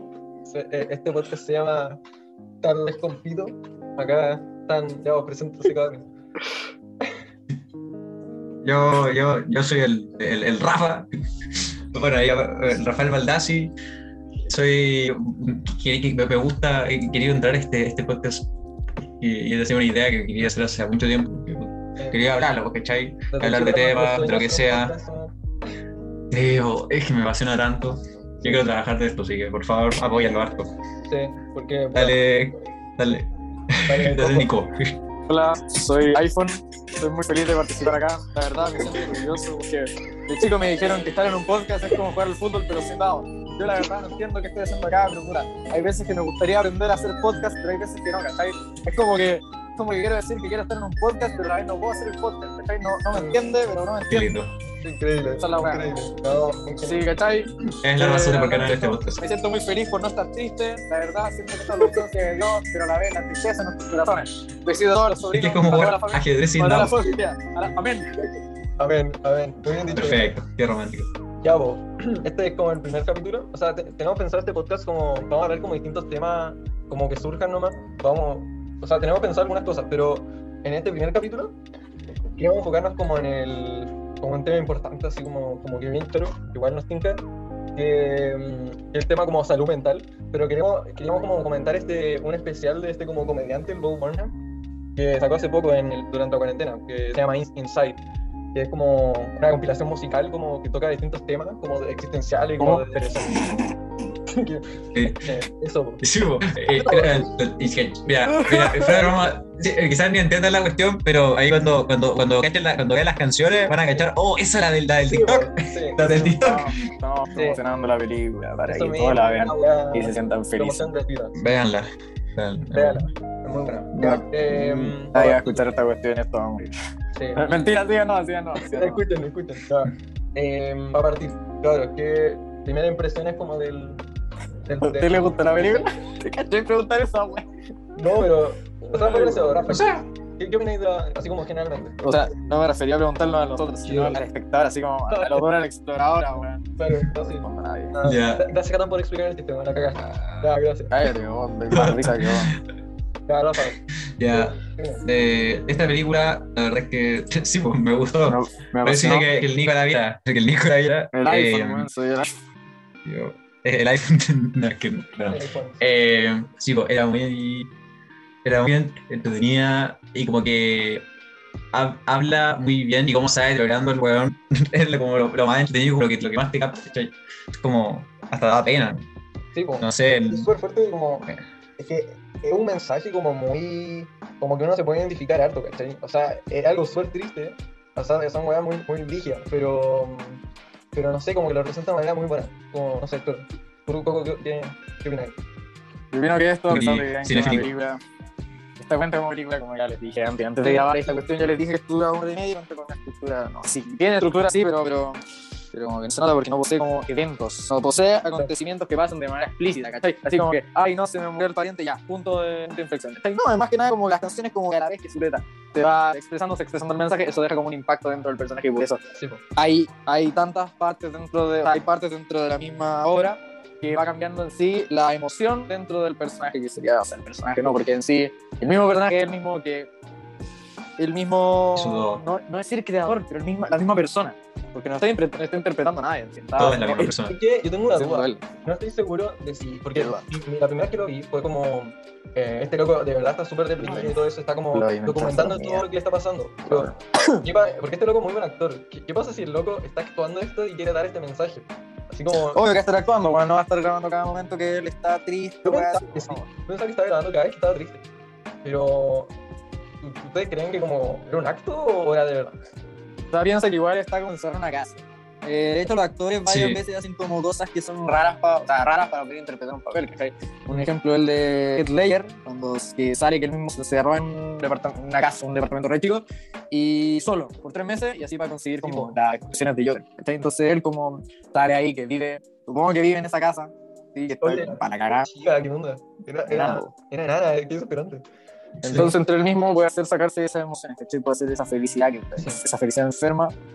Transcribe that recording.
Se- eh, este podcast se llama Tardes con Pito. Acá están, ya os presento ese cabrón. Yo, yo, yo soy el, el, el Rafa. Bueno, ahí, eh, Rafael Baldassi. Soy. que- que Me me gusta, he querido entrar a este, este podcast. Y, y esa es una idea que quería hacer hace mucho tiempo. Eh, Quería hablarlo, ¿cachai? no te hablar de quiero temas, más, de lo que soy sea. más podcast, Creo, es que me apasiona tanto. Yo quiero trabajar de esto, así que por favor, apóyalo harto. Sí, porque. Dale, dale, dale, dale, Nico. Hola, soy iPhone. Estoy muy feliz de participar acá. La verdad, me siento orgulloso porque de chico me dijeron que estar en un podcast es como jugar al fútbol, pero sin dados. Yo la verdad no entiendo qué estoy haciendo acá, pero puta, hay veces que me gustaría aprender a hacer podcast, pero hay veces que no, ¿cachai? Es como que, es como que quiero decir que quiero estar en un podcast, pero a la vez no puedo hacer el podcast, ¿cachai? No, no me entiende, pero no me Qué entiende. lindo. Increíble. Esa es la weá. increíble. No, increíble. Sí, ¿cachai? Es la Eh, razón de por qué no me hay este siento- podcast. Me siento muy feliz por no estar triste. La verdad, siento que esta solución se de Dios, pero a la vez la tristeza en nuestros corazones. Besito a todos los Es que sobrinos, es como a toda jugar la familia. ajedrez sin Para la dados. familia. Para- Amén. Amén, amén. Muy bien dicho. Perfecto, qué romántico. Ya, vos. Este es como el primer capítulo. O sea, te- tenemos pensado este podcast como. Vamos a hablar como distintos temas, como que surjan nomás. Vamos. O sea, tenemos pensado algunas cosas, pero en este primer capítulo queremos enfocarnos como en el. como un tema importante, así como, como que bien claro, que igual nos tinca. Que, mm, que el tema como salud mental. Pero queremos, queríamos como comentar este, un especial de este como comediante, el Bob Burnham, que sacó hace poco en el- durante la cuarentena, que se llama In- Inside que es como una compilación musical como que toca distintos temas como de- existenciales y como ¿Cómo? de que- Eh. eh, eso po. Sí, po. Eh, era- es que, mira, mira, fuera de broma, sí, eh, quizás ni entiendan la cuestión, pero ahí cuando, cuando, cuando, cachen la- cuando vean las canciones van a cachar, oh, esa es la del, la del Sí, TikTok, po, sí. la del TikTok. Estamos promocionando la película para Eso que mismo, todos la vean una weá- y se sientan felices. promoción gratuita. Véanla. Véala, es muy buena. Ya. Eh, Ah, Nadie va a escuchar esta cuestión, esto va a morir. sí. mm. Mentira, sí, no, sí, no. sí, no. Escuchen, escuchen. Ya. Eh, va a partir, claro, es que primera impresión es como del... del- ¿A usted del- le gusta la película? Te caché de preguntar esa wea. no, pero... O sea, por eso, Rafa, O sea, pues, ¿qué, qué opináis de la- así como generalmente? O sea, no me refería a preguntarlo a nosotros, sino al espectador, así como a la dura la exploradora, weón. Claro, así. No, nadie. Ah, Ya. Gracias, Catán, por explicar el sistema, la cagaste. Ya, gracias. Cállate, weón, doy más risa que vos. Ya, Rafa. ya. Eh, esta película, la verdad es que sí, po, me gustó. No, Me Parece apasionó. pues que, que el Nico la viera. Que el Nico la viera. El eh, iPhone, weón, soy el iPhone. yo- eh, el iPhone. no, es que, bueno. Eh, sí, po, era muy. Era muy entretenida y como que hab- habla muy bien y cómo sabe logrando el weón. Es lo- como lo, lo más entretenido, como lo que, lo que más te capta, ¿cachai? Es como. Hasta da pena. Sí, pues. po. No sé. Es súper fuerte como... Es que es un mensaje como muy... Como que uno se puede identificar harto, ¿cachai? O sea, es algo súper triste. O sea, son weas muy, muy rígidas, pero... Pero no sé, como que lo representa de manera muy buena. Como, no sé, actor. ¿Tú, Coco, qué, qué, qué opinas? Yo opino que esto, a pesar de que Sí, es una cinefílico. película, esta cuenta como película, como ya les dije antes, antes de grabar esta cuestión, yo les dije que estructura una y media, cuenta con una estructura, no, sí, tiene estructura, sí, pero, pero, pero como que no se nota porque no posee como eventos, no posee acontecimientos que pasan de manera explícita, ¿cachai? Así como que, ay, no, se me murió el pariente, ya, punto de, punto de inflexión. ¿cachai? No, es más que nada como las canciones como que a la vez que Zuleta te va expresando, se expresando el mensaje, eso deja como un impacto dentro del personaje y por eso Sí, pues, po. hay, hay tantas partes dentro de hay partes dentro de la misma obra que va cambiando en sí la emoción dentro del personaje que sería o sea, el personaje no porque en sí el mismo personaje es el mismo que el Es un mismo dúo. no, no es el creador pero el mismo, la misma persona porque no está, impre- no está interpretando a nadie en sí, está- Todo es la no, misma persona. Es que yo tengo una está duda. haciendo él. No estoy seguro de si. Porque Qué va. la primera vez que lo vi fue como. eh, este loco de verdad está súper deprimido y todo eso. Está como Lo vi, me documentando echaste la todo lo que le está pasando. Pero, ¿qué pa- porque este loco es muy buen actor. ¿Qué, qué pasa si el loco está actuando esto y quiere dar este mensaje? Así como. obvio que va a estar actuando bueno, no va a estar grabando cada momento que él está triste Yo weá, pensaba así, que sí. no. Yo pensaba que estaba grabando cada vez que estaba triste. Pero. ¿Ustedes creen que como era un acto o era de verdad? O sea, piensa que igual está como encerrado en una casa. Eh, de hecho, los actores varias Sí. veces hacen como cosas que son raras, pa- o sea, raras para poder interpretar un papel. ¿cachai? Un ejemplo el de Heath Ledger, cuando s- que sale que él mismo se cerró en un departa- una casa, un departamento re chico, y solo, por tres meses, y así para conseguir como las expresiones de Joker. ¿cachai? Entonces él como sale ahí, que vive, supongo que vive en esa casa, ¿sí? que está Oye. para cagar. Chica, ¿qué onda? Era, era, Ah. nada. era nada, eh, qué desesperante. Entonces, entre el mismo puede hacer sacarse esas emociones, ¿cachai? Puede hacer esa felicidad, que, Sí. esa felicidad enferma,